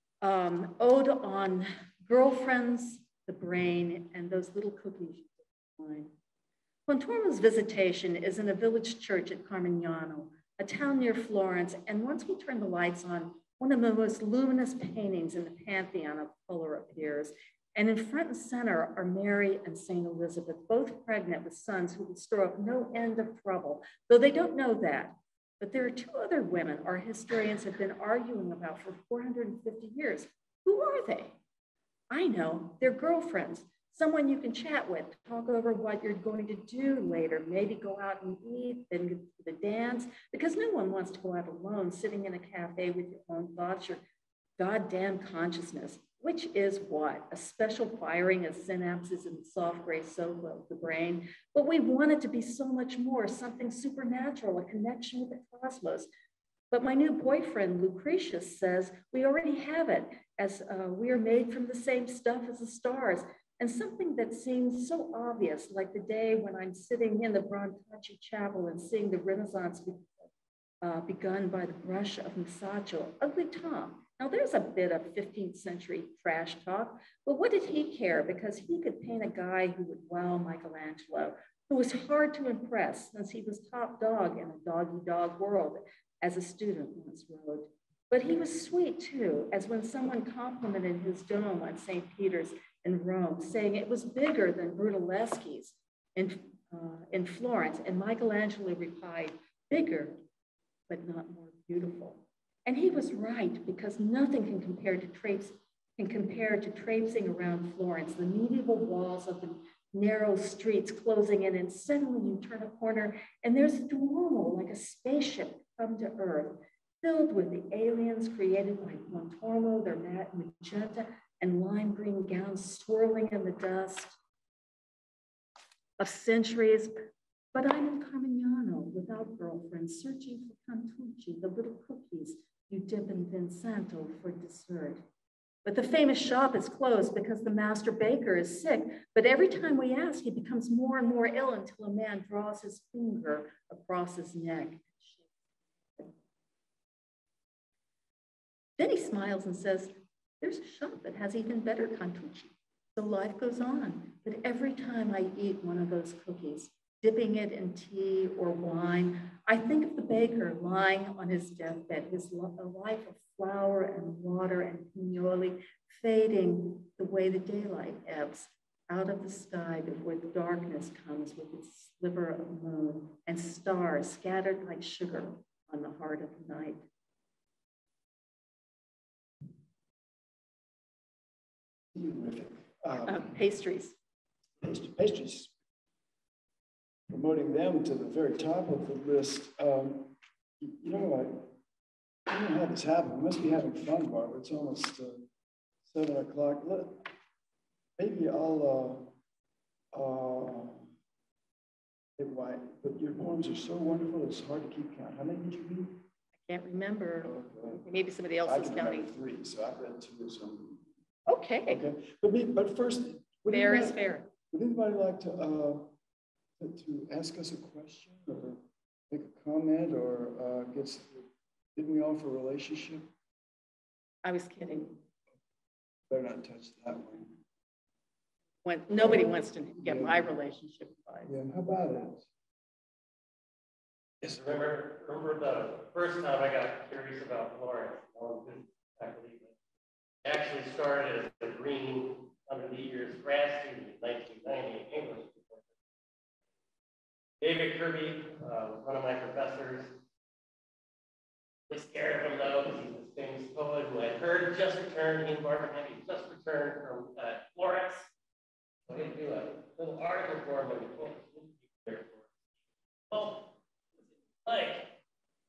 um, Ode on girlfriends, the brain, and those little cookies. Pontormo's visitation is in a village church at Carmignano, a town near Florence, and once we turn the lights on, one of the most luminous paintings in the pantheon of color appears, and in front and center are Mary and St. Elizabeth, both pregnant with sons who will stir up no end of trouble, though they don't know that. But there are two other women our historians have been arguing about for 450 years. Who are they? I know, they're girlfriends, someone you can chat with, talk over what you're going to do later, maybe go out and eat, then to the dance, because no one wants to go out alone, sitting in a cafe with your own thoughts, your goddamn consciousness which is what? A special firing of synapses in the soft gray sofa of the brain. But we want it to be so much more, something supernatural, a connection with the cosmos. But my new boyfriend, Lucretius, says we already have it, as uh, we are made from the same stuff as the stars. And something that seems so obvious, like the day when I'm sitting in the Brancacci Chapel and seeing the Renaissance be, uh, begun by the brush of Masaccio, Ugly Tom, now, there's a bit of 15th century trash talk, but what did he care? Because he could paint a guy who would wow Michelangelo, who was hard to impress since he was top dog in a doggy dog world, as a student once wrote. But he was sweet too, as when someone complimented his dome on St. Peter's in Rome, saying it was bigger than Brunelleschi's in, uh, in Florence. And Michelangelo replied, bigger, but not more beautiful. And he was right because nothing can compare to traipse, can compare to traipsing around Florence, the medieval walls of the narrow streets closing in, and suddenly you turn a corner and there's a Duomo like a spaceship come to Earth, filled with the aliens created by Pontormo, their magenta and lime green gowns swirling in the dust of centuries. But I'm in Carmignano without girlfriends, searching for Cantucci, the little cookies you dip in Vinsanto for dessert. But the famous shop is closed because the master baker is sick. But every time we ask, he becomes more and more ill until a man draws his finger across his neck. Then he smiles and says, There's a shop that has even better cantucci. So life goes on. But every time I eat one of those cookies, dipping it in tea or wine. I think of the baker lying on his deathbed, his life of flour and water and pignoli fading the way the daylight ebbs out of the sky before the darkness comes with its sliver of moon and stars scattered like sugar on the heart of the night. Um, uh, pastries. Pastries promoting them to the very top of the list. Um, you know, I, I don't know how this happened. We must be having fun, Barbara. It's almost uh, seven o'clock. Maybe I'll, uh, uh, why, but your poems are so wonderful, it's hard to keep count. How many did you read? I can't remember. Okay. Maybe somebody else I is counting. three, so I've read two. So Okay. okay. But, me, but first, would Fair anybody, is fair. Would anybody like to uh, to ask us a question or make a comment or uh, gets, didn't we offer a relationship? I was kidding. Better not touch that one. When nobody wants to get my relationship advice. Yeah, how about it? Yes, remember, remember the first time I got curious about Florence, faculty, it actually started as a green underneath year's grass student in 1990 in English David Kirby uh, one of my professors. was scared of him though, because he's this famous poet who had heard just returned, and Barbara just returned from uh, Florence. So he'd do a little article for him and Well, like,